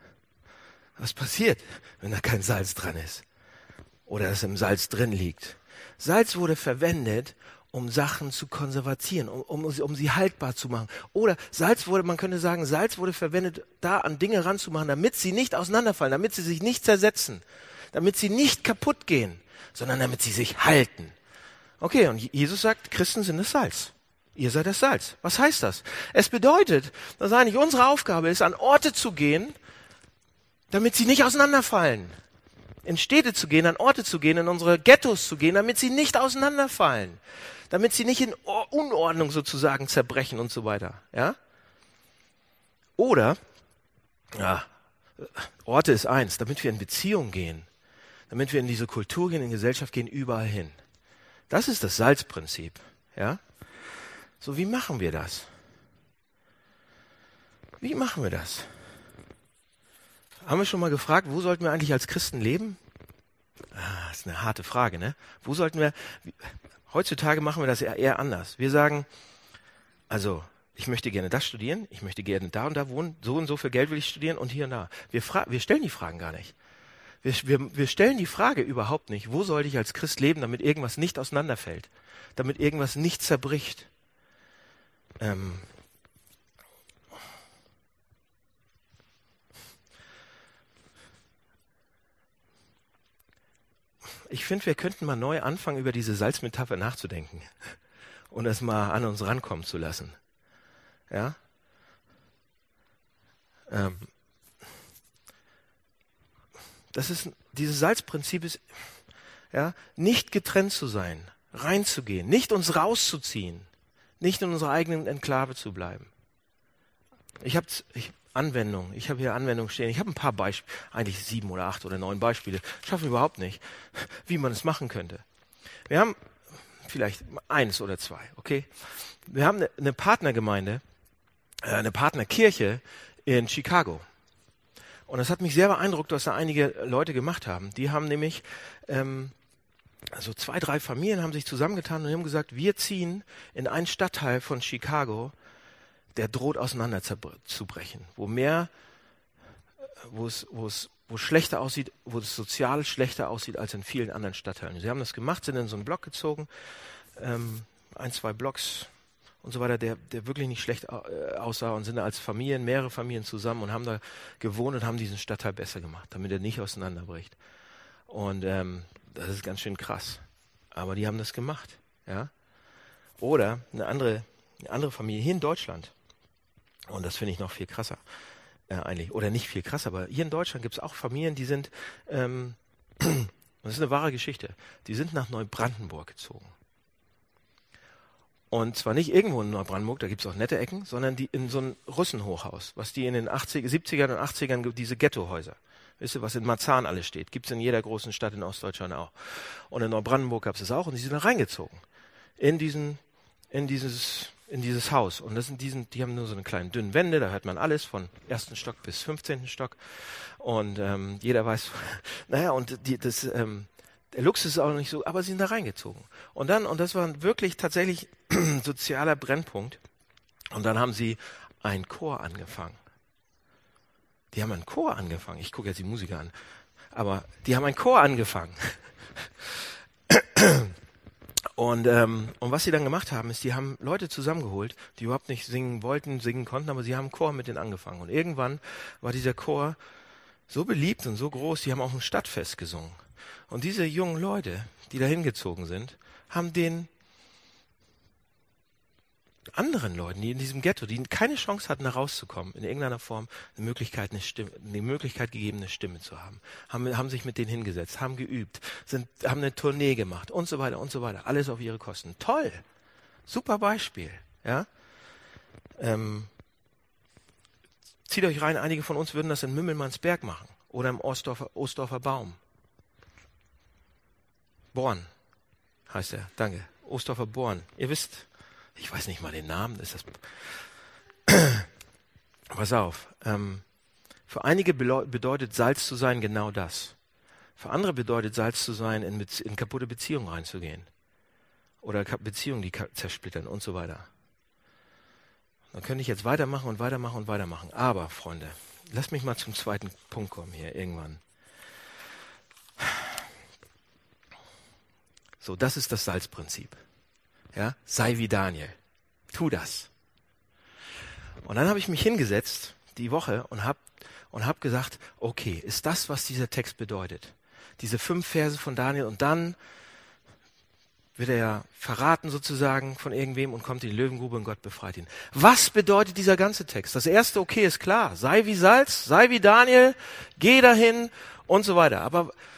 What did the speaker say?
Was passiert, wenn da kein Salz dran ist? Oder es im Salz drin liegt? Salz wurde verwendet, um Sachen zu konservieren, um, um, um sie haltbar zu machen. Oder Salz wurde, man könnte sagen, Salz wurde verwendet, da an Dinge ranzumachen, damit sie nicht auseinanderfallen, damit sie sich nicht zersetzen, damit sie nicht kaputt gehen, sondern damit sie sich halten. Okay, und Jesus sagt, Christen sind das Salz. Ihr seid das Salz. Was heißt das? Es bedeutet, dass eigentlich unsere Aufgabe ist, an Orte zu gehen, damit sie nicht auseinanderfallen in Städte zu gehen, an Orte zu gehen, in unsere Ghettos zu gehen, damit sie nicht auseinanderfallen, damit sie nicht in Unordnung sozusagen zerbrechen und so weiter. Ja? Oder, ja, Orte ist eins, damit wir in Beziehung gehen, damit wir in diese Kultur gehen, in Gesellschaft gehen, überall hin. Das ist das Salzprinzip. Ja? So, wie machen wir das? Wie machen wir das? Haben wir schon mal gefragt, wo sollten wir eigentlich als Christen leben? Ah, das ist eine harte Frage, ne? Wo sollten wir, heutzutage machen wir das eher anders. Wir sagen, also, ich möchte gerne das studieren, ich möchte gerne da und da wohnen, so und so viel Geld will ich studieren und hier und da. Wir, wir stellen die Fragen gar nicht. Wir, wir, wir stellen die Frage überhaupt nicht, wo sollte ich als Christ leben, damit irgendwas nicht auseinanderfällt, damit irgendwas nicht zerbricht. Ähm, ich finde, wir könnten mal neu anfangen, über diese Salzmetapher nachzudenken und das mal an uns rankommen zu lassen. Ja? Ähm, das ist, dieses Salzprinzip ist, ja, nicht getrennt zu sein, reinzugehen, nicht uns rauszuziehen, nicht in unserer eigenen Enklave zu bleiben. Ich habe Anwendung. Ich habe hier Anwendung stehen. Ich habe ein paar Beispiele, eigentlich sieben oder acht oder neun Beispiele. Schaffen überhaupt nicht, wie man es machen könnte. Wir haben vielleicht eins oder zwei, okay? Wir haben eine Partnergemeinde, äh, eine Partnerkirche in Chicago. Und das hat mich sehr beeindruckt, was da einige Leute gemacht haben. Die haben nämlich, ähm, also zwei, drei Familien haben sich zusammengetan und haben gesagt, wir ziehen in einen Stadtteil von Chicago, der droht auseinanderzubrechen, wo mehr, wo es, wo es, wo es schlechter aussieht, wo es sozial schlechter aussieht als in vielen anderen Stadtteilen. Sie haben das gemacht, sind in so einen Block gezogen, ähm, ein, zwei Blocks und so weiter, der, der wirklich nicht schlecht äh, aussah und sind da als Familien, mehrere Familien zusammen und haben da gewohnt und haben diesen Stadtteil besser gemacht, damit er nicht auseinanderbricht. Und ähm, das ist ganz schön krass. Aber die haben das gemacht. Ja? Oder eine andere, eine andere Familie hier in Deutschland. Und das finde ich noch viel krasser. Äh, eigentlich. Oder nicht viel krasser, aber hier in Deutschland gibt es auch Familien, die sind, ähm, das ist eine wahre Geschichte, die sind nach Neubrandenburg gezogen. Und zwar nicht irgendwo in Neubrandenburg, da gibt es auch nette Ecken, sondern die in so ein Russenhochhaus, was die in den 80, 70ern und 80ern, diese Ghettohäuser. Wisst ihr, was in Marzahn alles steht? Gibt es in jeder großen Stadt in Ostdeutschland auch. Und in Neubrandenburg gab es es auch und die sind da reingezogen. In diesen, in dieses, in dieses Haus. Und das sind diesen, die haben nur so eine kleine dünnen Wände, da hört man alles von ersten Stock bis 15. Stock. Und ähm, jeder weiß, naja, und die, das, ähm, der Luxus ist auch nicht so, aber sie sind da reingezogen. Und dann, und das war wirklich tatsächlich sozialer Brennpunkt. Und dann haben sie einen Chor angefangen. Die haben einen Chor angefangen. Ich gucke jetzt die Musiker an. Aber die haben einen Chor angefangen. Und, ähm, und was sie dann gemacht haben, ist, die haben Leute zusammengeholt, die überhaupt nicht singen wollten, singen konnten, aber sie haben einen Chor mit denen angefangen. Und irgendwann war dieser Chor so beliebt und so groß, die haben auch ein Stadtfest gesungen. Und diese jungen Leute, die da hingezogen sind, haben den anderen Leuten, die in diesem Ghetto, die keine Chance hatten, da rauszukommen, in irgendeiner Form eine Möglichkeit, eine, Stimme, eine Möglichkeit gegeben, eine Stimme zu haben. Haben, haben sich mit denen hingesetzt, haben geübt, sind, haben eine Tournee gemacht und so weiter und so weiter. Alles auf ihre Kosten. Toll! Super Beispiel. Ja? Ähm, zieht euch rein, einige von uns würden das in Mümmelmannsberg machen oder im Ostdorfer, Ostdorfer Baum. Born heißt er. Danke. Ostdorfer Born. Ihr wisst, ich weiß nicht mal den Namen, ist das. Pass auf. Ähm, für einige bedeutet Salz zu sein genau das. Für andere bedeutet Salz zu sein, in, in kaputte Beziehungen reinzugehen. Oder Beziehungen, die zersplittern und so weiter. Dann könnte ich jetzt weitermachen und weitermachen und weitermachen. Aber, Freunde, lasst mich mal zum zweiten Punkt kommen hier irgendwann. So, das ist das Salzprinzip. Ja, sei wie Daniel. Tu das. Und dann habe ich mich hingesetzt die Woche und habe und hab gesagt, okay, ist das, was dieser Text bedeutet? Diese fünf Verse von Daniel und dann wird er ja verraten sozusagen von irgendwem und kommt in die Löwengrube und Gott befreit ihn. Was bedeutet dieser ganze Text? Das erste, okay, ist klar. Sei wie Salz, sei wie Daniel, geh dahin und so weiter. Aber